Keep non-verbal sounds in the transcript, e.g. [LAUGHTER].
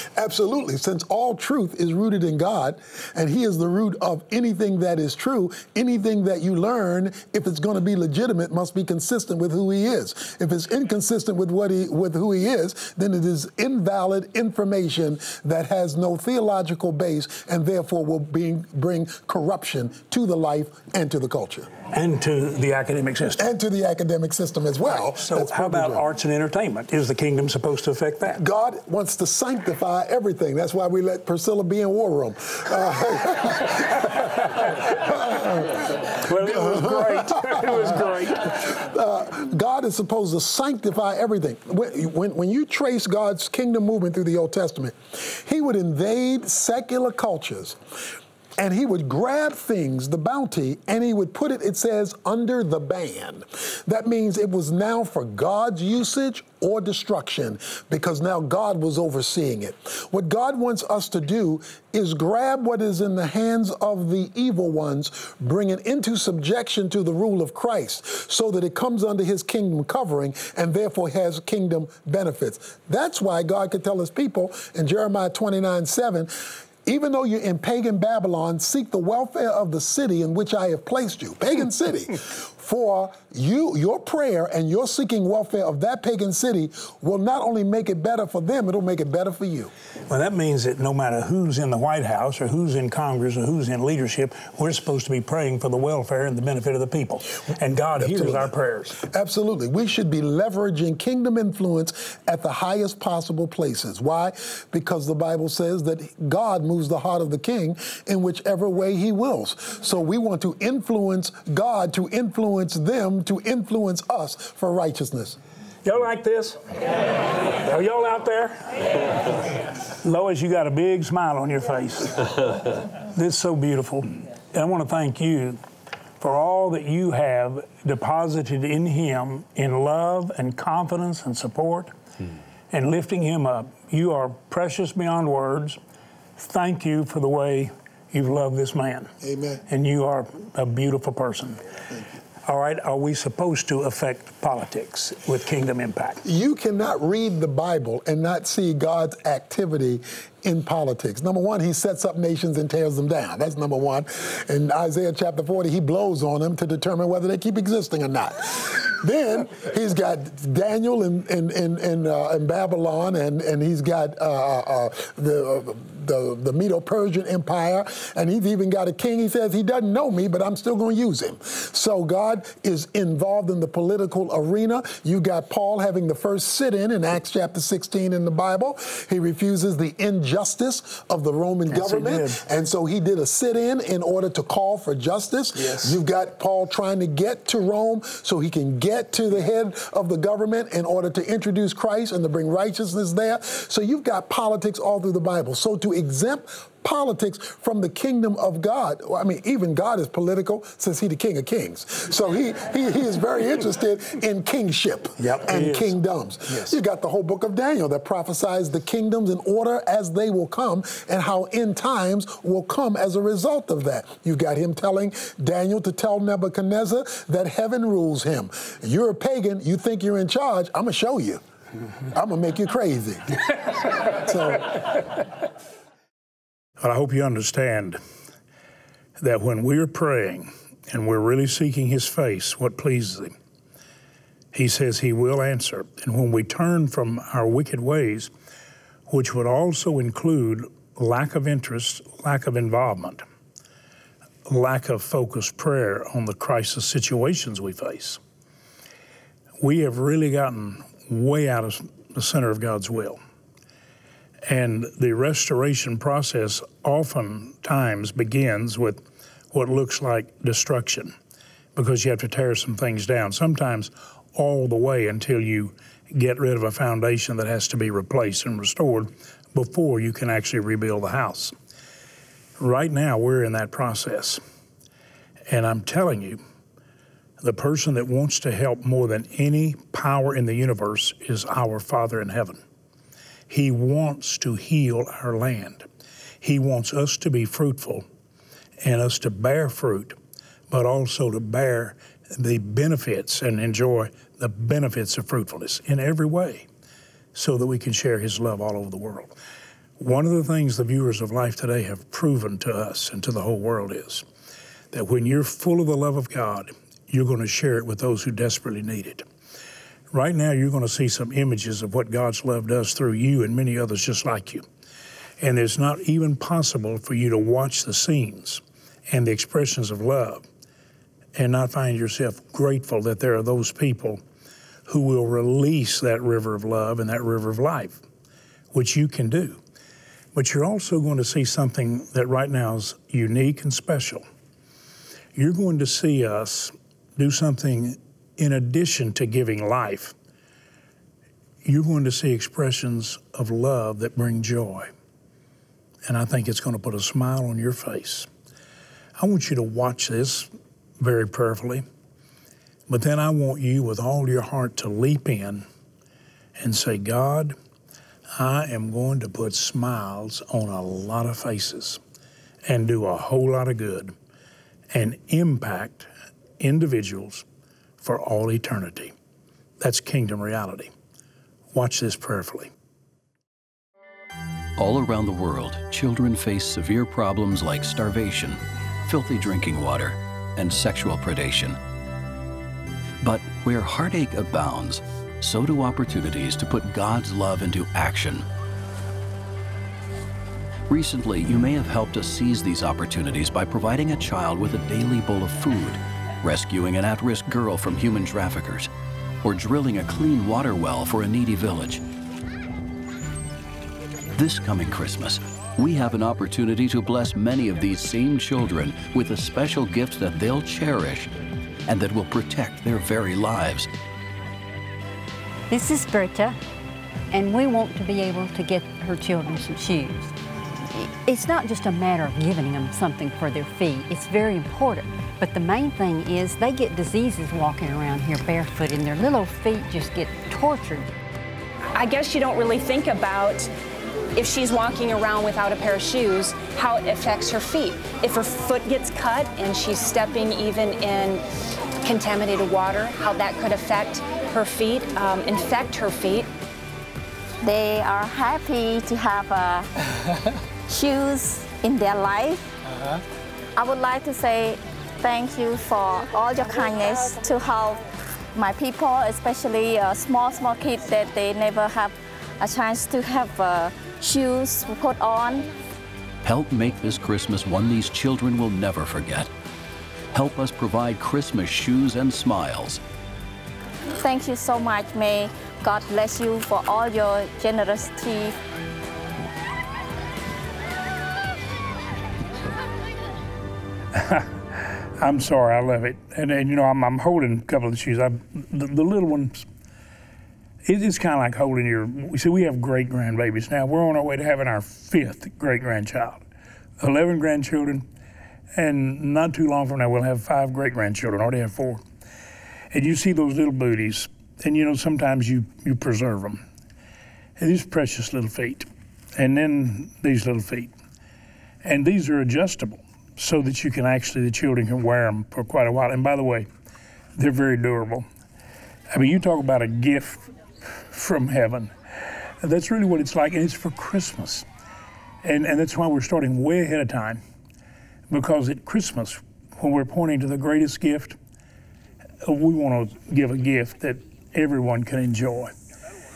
Absolutely. Since all truth is rooted in God, and He is the root of anything that is true, anything that you learn, if it's going to be legitimate, must be consistent with who He is. If it's inconsistent with what He with who He is, then it is invalid information that has no theological base and therefore will bring, bring corruption to the life and to the culture. And to the academic system. And to the academic system as well. Right. So, how about arts and entertainment? Is the kingdom supposed to affect that? God wants to sanctify everything. That's why we let Priscilla be in War Room. Uh, [LAUGHS] well, it was great. it was great. [LAUGHS] Uh, God is supposed to sanctify everything. When, when, when you trace God's kingdom movement through the Old Testament, He would invade secular cultures and he would grab things, the bounty, and he would put it, it says, under the ban. That means it was now for God's usage or destruction because now God was overseeing it. What God wants us to do is grab what is in the hands of the evil ones, bring it into subjection to the rule of Christ so that it comes under his kingdom covering and therefore has kingdom benefits. That's why God could tell his people in Jeremiah 29 7, even though you're in pagan Babylon, seek the welfare of the city in which I have placed you. Pagan [LAUGHS] city. For you, your prayer and your seeking welfare of that pagan city will not only make it better for them, it'll make it better for you. Well, that means that no matter who's in the White House or who's in Congress or who's in leadership, we're supposed to be praying for the welfare and the benefit of the people. And God Absolutely. hears our prayers. Absolutely. We should be leveraging kingdom influence at the highest possible places. Why? Because the Bible says that God moves the heart of the king in whichever way he wills. So we want to influence God to influence influence them to influence us for righteousness. Y'all like this? Are y'all out there? Lois, you got a big smile on your face. This is so beautiful. And I want to thank you for all that you have deposited in him in love and confidence and support and lifting him up. You are precious beyond words. Thank you for the way you've loved this man. Amen. And you are a beautiful person. All right, are we supposed to affect politics with kingdom impact? You cannot read the Bible and not see God's activity in politics. Number one, he sets up nations and tears them down. That's number one. In Isaiah chapter 40, he blows on them to determine whether they keep existing or not. then he's got Daniel in, in, in, in, uh, in Babylon, and, and he's got uh, uh, uh the, the, the Medo Persian Empire, and he's even got a king. He says he doesn't know me, but I'm still going to use him. So God is involved in the political arena. You got Paul having the first sit in in Acts chapter 16 in the Bible. He refuses the injustice of the Roman yes, government. And so he did a sit in in order to call for justice. Yes. You've got Paul trying to get to Rome so he can get to the head of the government in order to introduce Christ and to bring righteousness there. So you've got politics all through the Bible. So to exempt politics from the kingdom of God. I mean, even God is political since He's the King of Kings. So he he, he is very interested in kingship yep, and kingdoms. Yes. You got the whole book of Daniel that prophesies the kingdoms in order as they will come and how end times will come as a result of that. You got him telling Daniel to tell Nebuchadnezzar that heaven rules him. You're a pagan, you think you're in charge, I'm gonna show you. I'm gonna make you crazy. [LAUGHS] so I hope you understand that when we're praying and we're really seeking His face, what pleases Him, He says He will answer. And when we turn from our wicked ways, which would also include lack of interest, lack of involvement, lack of focused prayer on the crisis situations we face, we have really gotten way out of the center of God's will. And the restoration process oftentimes begins with what looks like destruction because you have to tear some things down, sometimes all the way until you get rid of a foundation that has to be replaced and restored before you can actually rebuild the house. Right now, we're in that process. And I'm telling you, the person that wants to help more than any power in the universe is our Father in heaven. He wants to heal our land. He wants us to be fruitful and us to bear fruit, but also to bear the benefits and enjoy the benefits of fruitfulness in every way so that we can share His love all over the world. One of the things the viewers of life today have proven to us and to the whole world is that when you're full of the love of God, you're going to share it with those who desperately need it. Right now, you're going to see some images of what God's love does through you and many others just like you. And it's not even possible for you to watch the scenes and the expressions of love and not find yourself grateful that there are those people who will release that river of love and that river of life, which you can do. But you're also going to see something that right now is unique and special. You're going to see us do something in addition to giving life, you're going to see expressions of love that bring joy. And I think it's going to put a smile on your face. I want you to watch this very prayerfully, but then I want you with all your heart to leap in and say, God, I am going to put smiles on a lot of faces and do a whole lot of good and impact individuals for all eternity. That's kingdom reality. Watch this prayerfully. All around the world, children face severe problems like starvation, filthy drinking water, and sexual predation. But where heartache abounds, so do opportunities to put God's love into action. Recently, you may have helped us seize these opportunities by providing a child with a daily bowl of food rescuing an at risk girl from human traffickers, or drilling a clean water well for a needy village. This coming Christmas, we have an opportunity to bless many of these same children with a special gift that they'll cherish and that will protect their very lives. This is Berta, and we want to be able to get her children some shoes. It's not just a matter of giving them something for their feet, it's very important. But the main thing is they get diseases walking around here barefoot, and their little feet just get tortured. I guess you don't really think about if she's walking around without a pair of shoes, how it affects her feet. If her foot gets cut and she's stepping even in contaminated water, how that could affect her feet, um, infect her feet. They are happy to have uh, [LAUGHS] shoes in their life. Uh-huh. I would like to say thank you for all your kindness to help my people, especially uh, small, small kids that they never have a chance to have uh, shoes put on. Help make this Christmas one these children will never forget. Help us provide Christmas shoes and smiles. Thank you so much. May God bless you for all your generosity. [LAUGHS] I'm sorry, I love it. And, and you know, I'm, I'm holding a couple of shoes. I, the, the little ones, it, it's kind of like holding your. See, we have great grandbabies now. We're on our way to having our fifth great grandchild, 11 grandchildren, and not too long from now we'll have five great grandchildren. Already have four. And you see those little booties, and you know sometimes you you preserve them. And these precious little feet, and then these little feet, and these are adjustable so that you can actually, the children can wear them for quite a while. And by the way, they're very durable. I mean, you talk about a gift from heaven. That's really what it's like, and it's for Christmas. And, and that's why we're starting way ahead of time, because at Christmas, when we're pointing to the greatest gift, we want to give a gift that everyone can enjoy.